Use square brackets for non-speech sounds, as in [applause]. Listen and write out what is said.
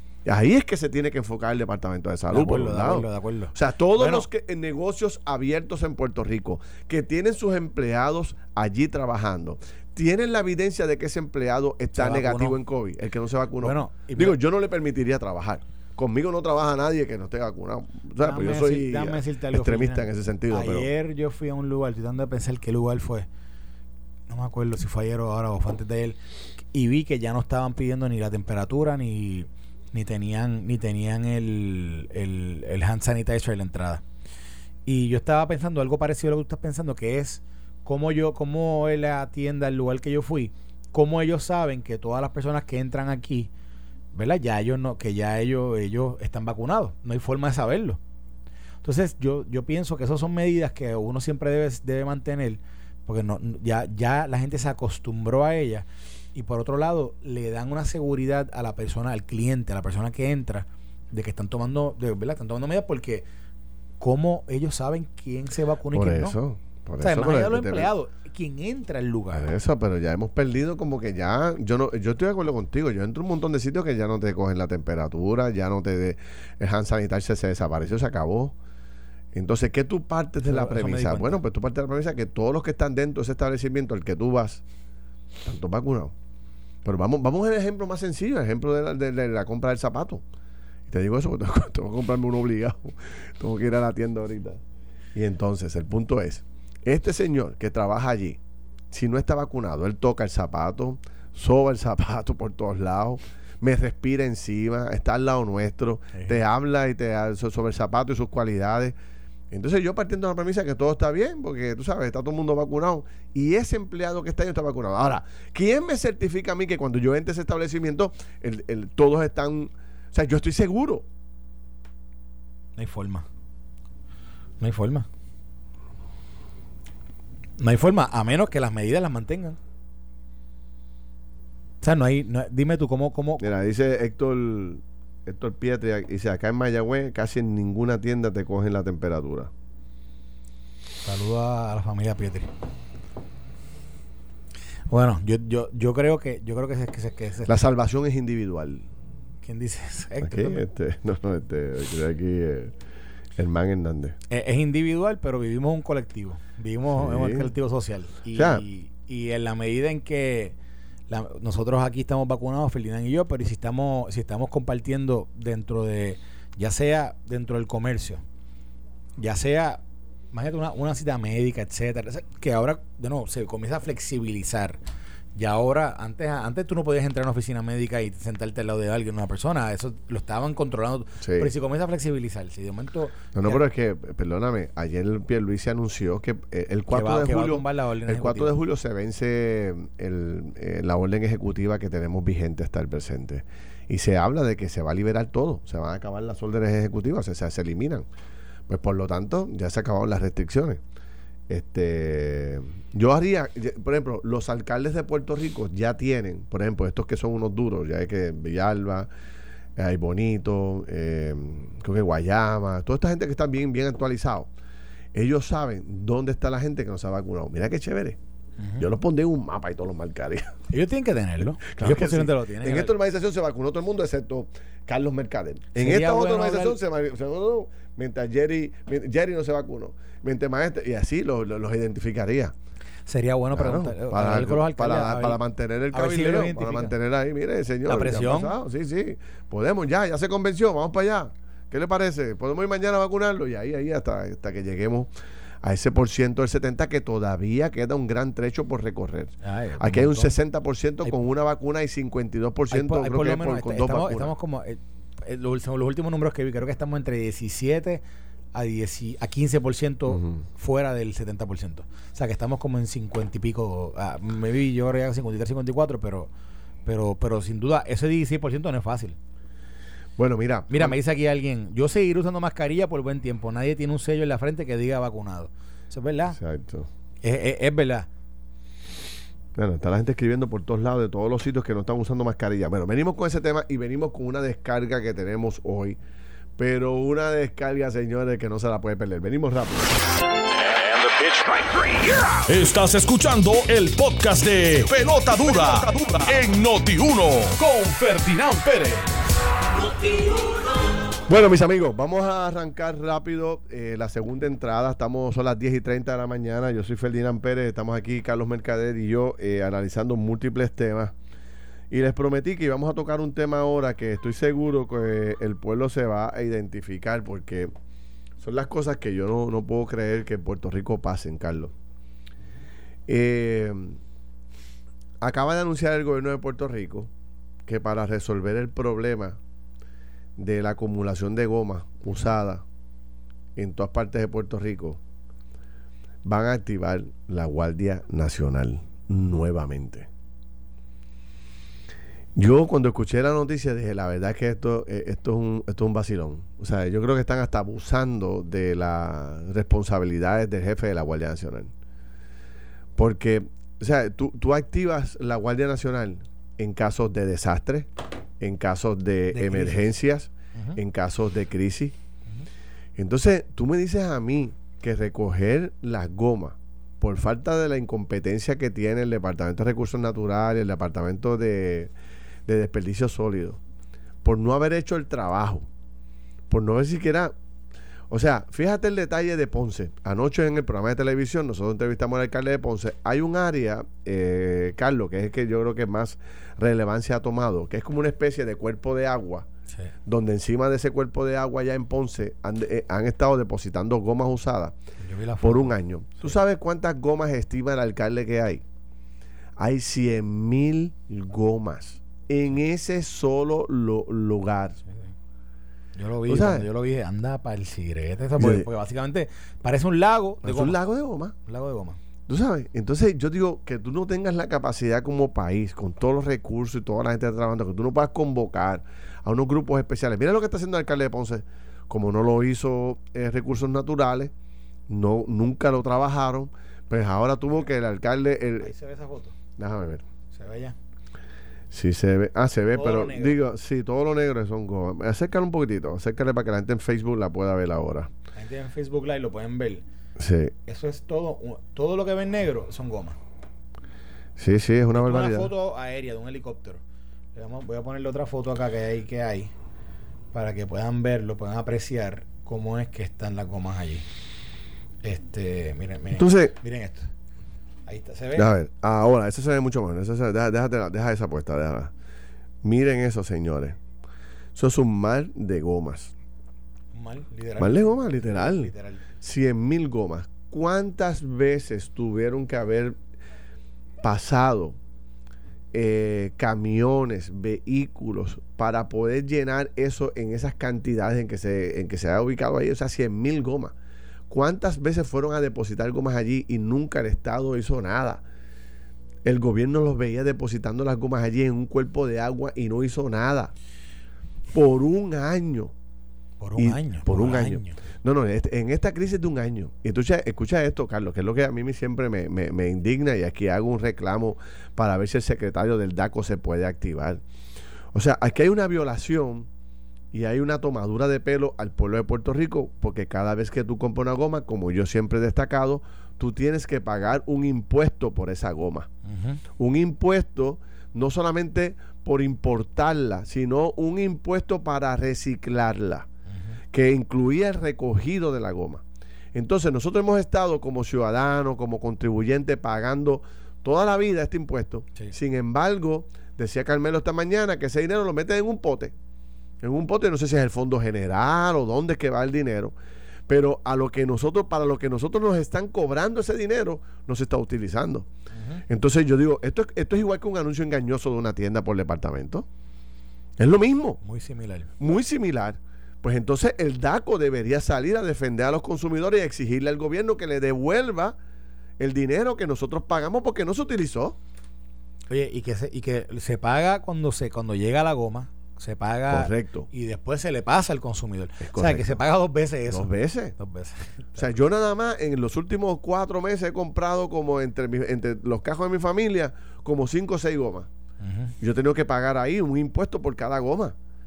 Y ahí es que se tiene que enfocar el Departamento de Salud. por de acuerdo, de acuerdo. O sea, todos los que, negocios abiertos en Puerto Rico que tienen sus empleados allí trabajando, tienen la evidencia de que ese empleado está negativo en COVID, el que no se vacunó. Bueno, Digo, yo no le permitiría trabajar conmigo no trabaja nadie que no esté vacunado. O sea, pues yo soy extremista en ese sentido. Ayer yo fui a un lugar, tratando de pensar qué lugar fue. No me acuerdo si fue ayer o ahora o fue antes de él. Y vi que ya no estaban pidiendo ni la temperatura ni, ni tenían ni tenían el, el, hand sanitizer en la entrada. Y yo estaba pensando algo parecido a lo que tú estás pensando, que es cómo yo, cómo él atienda el lugar que yo fui, cómo ellos saben que todas las personas que entran aquí, ¿verdad? Ya ellos no, que ya ellos, ellos están vacunados. No hay forma de saberlo. Entonces, yo, yo pienso que esas son medidas que uno siempre debe, debe mantener, porque no, ya, ya la gente se acostumbró a ellas. Y por otro lado, le dan una seguridad a la persona, al cliente, a la persona que entra, de que están tomando, de verdad, están tomando medidas porque cómo ellos saben quién se vacuna y quién no. Por o sea, más allá de los empleados, quien entra al lugar. eso, pero ya hemos perdido como que ya, yo no, yo estoy de acuerdo contigo, yo entro a un montón de sitios que ya no te cogen la temperatura, ya no te de, el hand sanitizer se desapareció, se acabó. Entonces, ¿qué tú partes de la premisa? Bueno, pues tú partes de la premisa que todos los que están dentro de ese establecimiento al que tú vas, están todos vacunados. Pero vamos, vamos al ejemplo más sencillo, el ejemplo de la, de la compra del zapato. Y te digo eso porque [laughs] tengo, que comprarme uno obligado. tengo que ir a la tienda ahorita. Y entonces, el punto es, este señor que trabaja allí, si no está vacunado, él toca el zapato, soba el zapato por todos lados, me respira encima, está al lado nuestro, te habla y te sobre el zapato y sus cualidades. Entonces yo partiendo de la premisa que todo está bien, porque tú sabes, está todo el mundo vacunado, y ese empleado que está ahí está vacunado. Ahora, ¿quién me certifica a mí que cuando yo entre a ese establecimiento, el, todos están... O sea, yo estoy seguro. No hay forma. No hay forma. No hay forma, a menos que las medidas las mantengan. O sea, no hay, dime tú cómo, cómo. Mira, dice Héctor, Héctor Pietri, dice acá en Mayagüez casi en ninguna tienda te cogen la temperatura. Saluda a la familia Pietri. Bueno, yo, yo, yo creo que yo creo que, se, que, la salvación es individual. ¿Quién dice eso? Héctor, aquí, este, [laughs] no, no, este, aquí eh, Hermán Hernández. Es, individual, pero vivimos un colectivo. Vivimos en un colectivo social. Y, y, en la medida en que nosotros aquí estamos vacunados, Ferdinand y yo, pero si estamos, si estamos compartiendo dentro de, ya sea dentro del comercio, ya sea, imagínate una, una cita médica, etcétera, que ahora, de nuevo, se comienza a flexibilizar y ahora, antes, antes tú no podías entrar a una oficina médica y sentarte al lado de alguien, una persona. Eso lo estaban controlando. Pero si comienza a flexibilizar, si de momento. No, no, pero es que, perdóname, ayer Luis se anunció que eh, el 4 de julio. El 4 de julio se vence el, eh, la orden ejecutiva que tenemos vigente hasta el presente. Y se habla de que se va a liberar todo. Se van a acabar las órdenes ejecutivas, o sea, se eliminan. Pues por lo tanto, ya se acabaron las restricciones. Este, yo haría, por ejemplo, los alcaldes de Puerto Rico ya tienen, por ejemplo, estos que son unos duros, ya hay que Villalba, hay Bonito, eh, creo que Guayama, toda esta gente que está bien, bien actualizado, ellos saben dónde está la gente que no se ha vacunado. Mira qué chévere. Yo los pondré en un mapa y todos los marcaría. [laughs] Ellos tienen que tenerlo. [laughs] ellos posiblemente lo tienen. En esta urbanización se vacunó todo el mundo excepto Carlos Mercader. En esta otra urbanización se vacunó mientras Jerry, Jerry no se vacunó. Mientras maestro, y así los identificaría. Sería bueno preguntar para, para, mantener el cabildeo, para mantener ahí, mire, señor. La presión. Sí, sí. Podemos, ya, ya se convenció, vamos para allá. ¿Qué le parece? Podemos ir mañana a vacunarlo y ahí, ahí, hasta, hasta que lleguemos a ese por ciento del 70 que todavía queda un gran trecho por recorrer. Aquí hay un 60% con una vacuna y 52% por, con dos vacunas. Estamos como, eh, eh, los, los, últimos números que vi, creo que estamos entre 17 a, 10, a 15% fuera del 70%. O sea que estamos como en 50 y pico. Ah, me vi yo creo que 53, 54, pero, pero, pero sin duda ese 16% no es fácil. Bueno, mira. Mira, me dice aquí alguien, yo seguiré usando mascarilla por buen tiempo. Nadie tiene un sello en la frente que diga vacunado. Eso es verdad. Exacto. Es, verdad. Bueno, está la gente escribiendo por todos lados de todos los sitios que no están usando mascarilla. Bueno, venimos con ese tema y venimos con una descarga que tenemos hoy. Pero una descarga, señores, que no se la puede perder. Venimos rápido. Estás escuchando el podcast de Pelota Dura, en Noti1 con Ferdinand Pérez. Bueno, mis amigos, vamos a arrancar rápido eh, la segunda entrada. Estamos, son las 10 y 30 de la mañana. Yo soy Ferdinand Pérez, estamos aquí, Carlos Mercader y yo, eh, analizando múltiples temas. Y les prometí que íbamos a tocar un tema ahora que estoy seguro que el pueblo se va a identificar porque son las cosas que yo no, puedo creer que en Puerto Rico pasen, Carlos. Eh, acaba de anunciar el gobierno de Puerto Rico que para resolver el problema de la acumulación de goma usada en todas partes de Puerto Rico, van a activar la Guardia Nacional nuevamente. Yo cuando escuché la noticia dije, la verdad es que esto, eh, esto, es un, esto es un vacilón. O sea, yo creo que están hasta abusando de las responsabilidades del jefe de la Guardia Nacional. Porque, o sea, tú, tú activas la Guardia Nacional en casos de desastre, en casos de, emergencias, en casos de crisis. Entonces, tú me dices a mí que recoger las gomas por falta de la incompetencia que tiene el Departamento de Recursos Naturales, el Departamento de, de Desperdicio Sólido, por no haber hecho el trabajo, por no ver siquiera o sea, fíjate el detalle de Ponce. Anoche en el programa de televisión, nosotros entrevistamos al alcalde de Ponce. Hay un área, eh, Carlos, que es el que yo creo que más relevancia ha tomado, que es como una especie de cuerpo de agua, donde encima de ese cuerpo de agua ya en Ponce han, eh, estado depositando gomas usadas por un año. ¿Tú sabes cuántas gomas estima el alcalde que hay? Hay 100 mil gomas en ese solo lugar. Yo lo vi, yo lo vi, anda para el cigarete, porque, básicamente parece un lago de goma. un lago de goma. Un lago de goma. Tú sabes, entonces yo digo que tú no tengas la capacidad como país, con todos los recursos y toda la gente trabajando, que tú no puedas convocar a unos grupos especiales. Mira lo que está haciendo el alcalde de Ponce, como no lo hizo eh, Recursos Naturales, no nunca lo trabajaron, pues ahora tuvo que el alcalde... El, Ahí se ve esa foto. Déjame ver. Se ve ya. Sí se ve. Ah, se ve, pero digo, sí, todo lo negro son gomas. Acércale un poquitito, acércale para que la gente en Facebook la pueda ver ahora. La gente en Facebook Live lo pueden ver. Sí. Eso es todo. Todo lo que ven negro son gomas. Sí, sí, es una barbaridad. Una foto aérea de un helicóptero. voy a ponerle otra foto acá que hay, que hay para que puedan verlo, puedan apreciar cómo es que están las gomas allí. Este, miren, miren, Entonces, miren esto. Ahí está, se ve. Deja ver. Ahora, eso se ve mucho más. deja, esa puesta, déjala. Miren eso, señores. Eso es un mar de gomas. Un mar, literal. Mar de gomas, literal. Literal. 100 mil gomas. ¿Cuántas veces tuvieron que haber pasado eh, camiones, vehículos, para poder llenar eso en esas cantidades en que se, en que se ha ubicado ahí? O sea, 100 mil gomas. ¿Cuántas veces fueron a depositar gomas allí y nunca el Estado hizo nada? El gobierno los veía depositando las gomas allí en un cuerpo de agua y no hizo nada. Por un año. Por un año. Por, un año. No, no, este, en esta crisis de un año. Y entonces, escucha esto, Carlos, que es lo que a mí siempre me, me indigna y aquí hago un reclamo para ver si el secretario del DACO se puede activar. O sea, aquí hay una violación y hay una tomadura de pelo al pueblo de Puerto Rico porque cada vez que tú compras una goma, como yo siempre he destacado, tú tienes que pagar un impuesto por esa goma. Un impuesto no solamente por importarla, sino un impuesto para reciclarla, que incluía el recogido de la goma. Entonces nosotros hemos estado como ciudadanos, como contribuyentes, pagando toda la vida este impuesto. Sin embargo, decía Carmelo esta mañana que ese dinero lo meten en un pote en un pote, no sé si es el fondo general o dónde es que va el dinero, pero a lo que nosotros, para lo que nosotros nos están cobrando ese dinero, no se está utilizando. Entonces yo digo, esto, esto es igual que un anuncio engañoso de una tienda por departamento. Es lo mismo. Muy similar. Muy similar. Pues entonces el DACO debería salir a defender a los consumidores y exigirle al gobierno que le devuelva el dinero que nosotros pagamos porque no se utilizó. Oye, y que se, y que se paga cuando se cuando llega la goma, se paga correcto. y después se le pasa al consumidor. o sea, que se paga dos veces eso. Dos veces. Dos veces. O sea, yo nada más en los últimos cuatro meses he comprado como entre, entre los cajos de mi familia como cinco o seis gomas. Yo he tenido que pagar ahí un impuesto por cada goma.